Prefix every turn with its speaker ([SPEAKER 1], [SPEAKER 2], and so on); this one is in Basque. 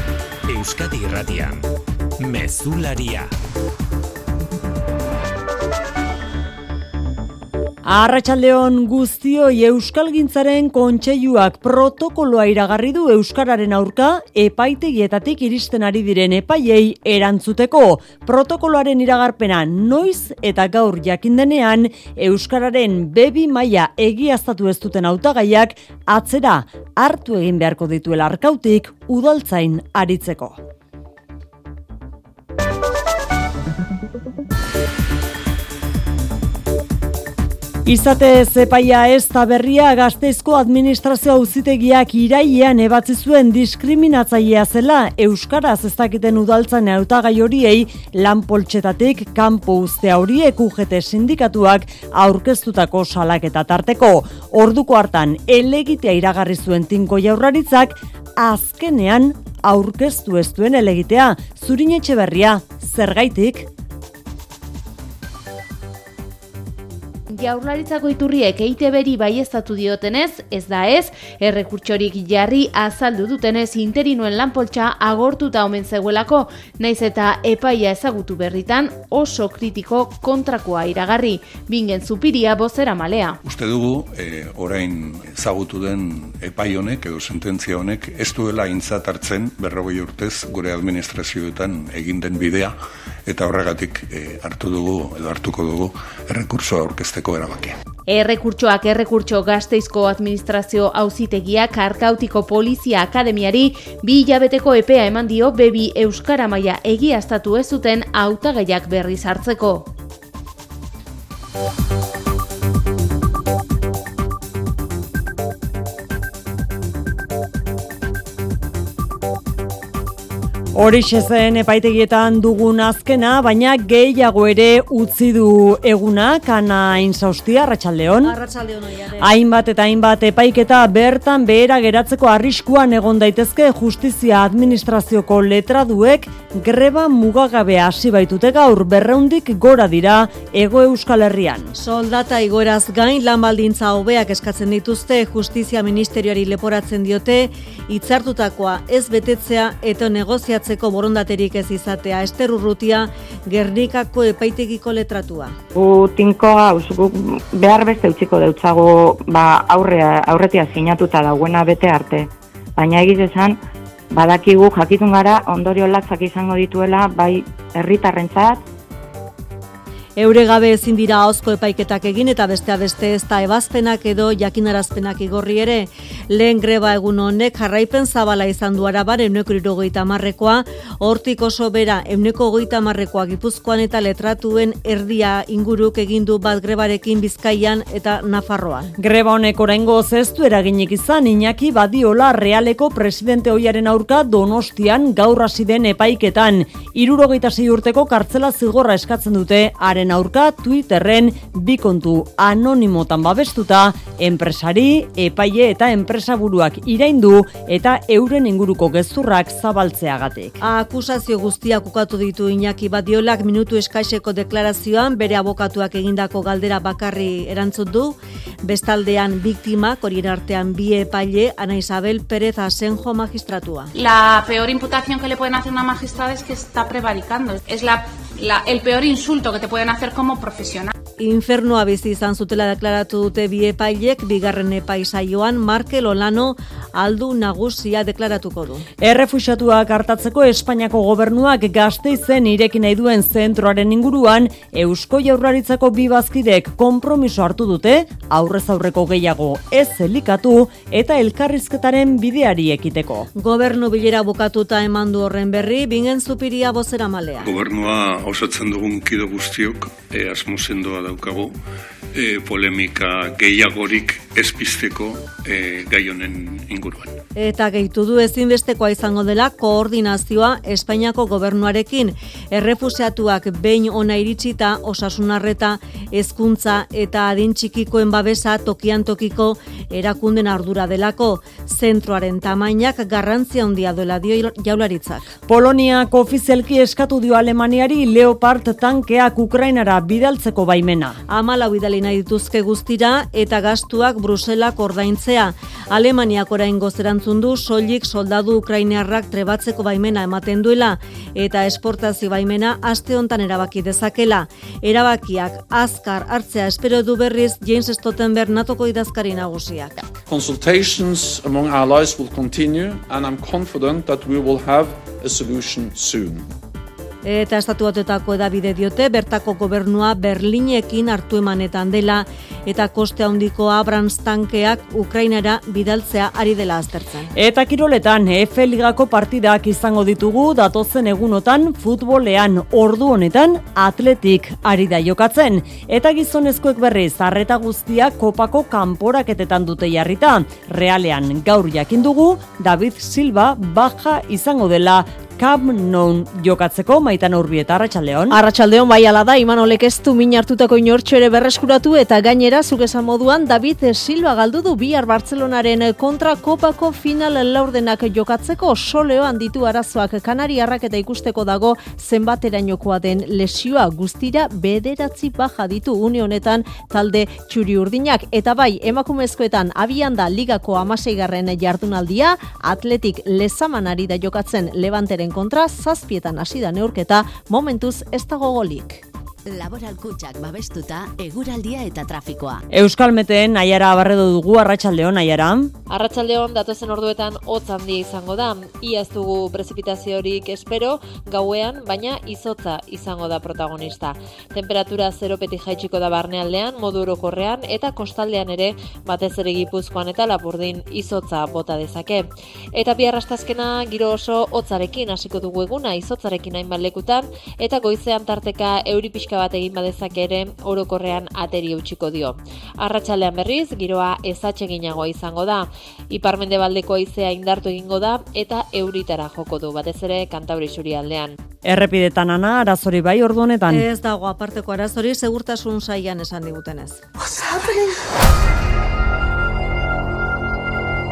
[SPEAKER 1] Euskadi irratian, mezularia.
[SPEAKER 2] Arratsaldeon guztioi Euskalgintzaren kontseiluak protokoloa iragarri du euskararen aurka epaitegietatik iristen ari diren epaiei erantzuteko. Protokoloaren iragarpena noiz eta gaur jakin denean euskararen bebi maila egiaztatu ez duten hautagaiak atzera hartu egin beharko dituela arkautik udaltzain aritzeko. Izate zepaia ez da berria gazteizko administrazio auzitegiak irailean ebatzi zuen diskriminatzailea zela Euskaraz ez dakiten udaltzan hautagai horiei lanpoltsetatik kanpo uste horiek UGT sindikatuak aurkeztutako salaketa tarteko. Orduko hartan elegitea iragarri zuen tinko jaurraritzak azkenean aurkeztu ez duen elegitea. Zurin etxe berria, zergaitik?
[SPEAKER 3] Jaurlaritzako iturriek EITB-ri baiestatu diotenez, ez da ez, errekurtsorik jarri azaldu dutenez interinuen lanpoltsa agortuta omen zegoelako, naiz eta epaia ezagutu berritan oso kritiko kontrakoa iragarri, bingen zupiria bozera malea.
[SPEAKER 4] Uste dugu, e, orain ezagutu den epai honek edo sententzia honek ez duela intzat hartzen berrogei urtez gure administrazioetan egin den bidea eta horregatik e, hartu dugu edo hartuko dugu errekursoa aurkezteko erabakia.
[SPEAKER 3] Errekurtsoak errekurtso gazteizko administrazio auzitegiak arkautiko polizia akademiari bi hilabeteko epea eman dio bebi euskara maila egiaztatu ez zuten hautagaiak berriz hartzeko.
[SPEAKER 2] Horixe zen epaitegietan dugun azkena, baina gehiago ere utzi du eguna, kana inzaustia, Arratxaldeon.
[SPEAKER 5] Arratxaldeon.
[SPEAKER 2] Hainbat eta hainbat epaiketa bertan behera geratzeko arriskuan egon daitezke justizia administrazioko letraduek greba mugagabe hasi baitute gaur berreundik gora dira ego euskal herrian.
[SPEAKER 5] Soldata igoraz gain lan baldintza hobeak eskatzen dituzte justizia ministerioari leporatzen diote hitzartutakoa ez betetzea eta negoziatzeko borondaterik ez izatea Ester Urrutia Gernikako epaitegiko letratua.
[SPEAKER 6] Gu tinko gauz, gu behar beste utziko deutzago ba, aurrea, aurretia sinatuta dauena bete arte. Baina egiz esan, badakigu jakitun gara ondorio latzak izango dituela bai herritarrentzat
[SPEAKER 5] Eure gabe ezin dira ahozko epaiketak egin eta bestea beste ez da ebazpenak edo jakinarazpenak igorri ere. Lehen greba egun honek jarraipen zabala izan du araban euneko irogeita marrekoa, hortik oso bera euneko goita marrekoa gipuzkoan eta letratuen erdia inguruk egin du bat grebarekin bizkaian eta nafarroan.
[SPEAKER 2] Greba honek oraingo zeztu eraginik izan Iñaki Badiola realeko presidente hoiaren aurka donostian gaur hasi den epaiketan. Irurogeita sei urteko kartzela zigorra eskatzen dute haren aurka Twitterren bi kontu anonimotan babestuta enpresari, epaile eta enpresaburuak iraindu eta euren inguruko gezurrak zabaltzeagatik.
[SPEAKER 5] Akusazio guztiak ukatu ditu Iñaki Badiolak minutu eskaiseko deklarazioan bere abokatuak egindako galdera bakarri erantzun du, bestaldean biktimak horien artean bi epaile Ana Isabel Pérez Asenjo magistratua.
[SPEAKER 7] La peor imputación que le pueden hacer una magistrada es que está prevaricando. Es la, la, el peor insulto que te pueden hacer como profesional.
[SPEAKER 5] Infernua bizi izan zutela deklaratu dute bi epailek bigarren epaisaioan Markel Olano aldu nagusia deklaratuko du.
[SPEAKER 2] Errefuxatuak hartatzeko Espainiako gobernuak gazteizen ireki nahi duen zentroaren inguruan Eusko Jaurlaritzako bi bazkidek konpromiso hartu dute aurrez aurreko gehiago ez elikatu eta elkarrizketaren bideari ekiteko.
[SPEAKER 5] Gobernu bilera bukatuta eman du horren berri, bingen zupiria bozera malea.
[SPEAKER 4] Gobernua osatzen dugun kido guztiok, e, asmo sendoa daukagu, e, polemika gehiagorik ezpisteko e, gai honen inguruan.
[SPEAKER 5] Eta gehitu du ezinbestekoa izango dela koordinazioa Espainiako gobernuarekin. Errefusiatuak behin ona iritsita osasunarreta, hezkuntza eta adin txikikoen babesa tokian tokiko erakunden ardura delako. Zentroaren tamainak garrantzia handia duela dio jaularitzak.
[SPEAKER 2] Poloniak ofizialki eskatu dio Alemaniari Leopard tankeak Ukrainara bidaltzeko baimena.
[SPEAKER 5] Amalau bidali nahi dituzke guztira eta gastuak Bruselak ordaintzea. Alemaniak orain gozerantzun du soilik soldadu ukrainiarrak trebatzeko baimena ematen duela eta esportazio baimena aste hontan erabaki dezakela. Erabakiak azkar hartzea espero du berriz James Stoltenberg natoko idazkari nagusiak.
[SPEAKER 8] Consultations among allies will continue and I'm confident that we will have a solution soon.
[SPEAKER 5] Eta estatuatetako edabide diote, bertako gobernua Berlinekin hartu emanetan dela, eta koste handiko Abrams tankeak Ukrainara bidaltzea ari dela aztertzen.
[SPEAKER 2] Eta kiroletan, Efe Ligako partidak izango ditugu datozen egunotan futbolean ordu honetan atletik ari da jokatzen. Eta gizonezkoek berriz, arreta guztia kopako kanporaketetan dute jarrita. Realean gaur jakin dugu, David Silva baja izango dela Camp Nou jokatzeko maitan urbieta Arratsaldeon.
[SPEAKER 9] Arratsaldeon bai ala da Imanolek ez du min hartutako inortxo ere berreskuratu eta gainera zuk esan moduan David Silva galdu du bihar Bartzelonaren kontra kopako final laurdenak jokatzeko soleoan ditu arazoak Kanariarrak eta ikusteko dago zenbaterainokoa den lesioa guztira bederatzi baja ditu une honetan talde txuri urdinak eta bai emakumezkoetan abian da ligako amaseigarren jardunaldia atletik lezamanari da jokatzen levanteren kontra zazpietan hasi da neurketa momentuz ez dago golik.
[SPEAKER 10] Laboral kutsak babestuta, eguraldia eta trafikoa.
[SPEAKER 2] Euskalmeten aiara barredo dugu, arratsaldeon aiara.
[SPEAKER 11] Arratsaldeon datozen orduetan hotz handia izango da. Iaz dugu prezipitaziorik espero, gauean, baina izotza izango da protagonista. Temperatura zeropetik jaitsiko da barnealdean, modu orokorrean, eta kostaldean ere, batez ere gipuzkoan eta lapurdin izotza bota dezake. Eta biarrastazkena giro oso hotzarekin hasiko dugu eguna, izotzarekin hainbat lekutan, eta goizean tarteka euripiska bat egin badezak ere orokorrean ateri utziko dio. Arratsaldean berriz, giroa ezatseginagoa izango da. Iparmende baldeko aizea indartu egingo da eta euritara joko du, batez ere kantauri suri aldean.
[SPEAKER 2] Errepidetan ana, arazori bai ordu honetan.
[SPEAKER 5] Ez dago aparteko arazori, segurtasun saian esan digutenez.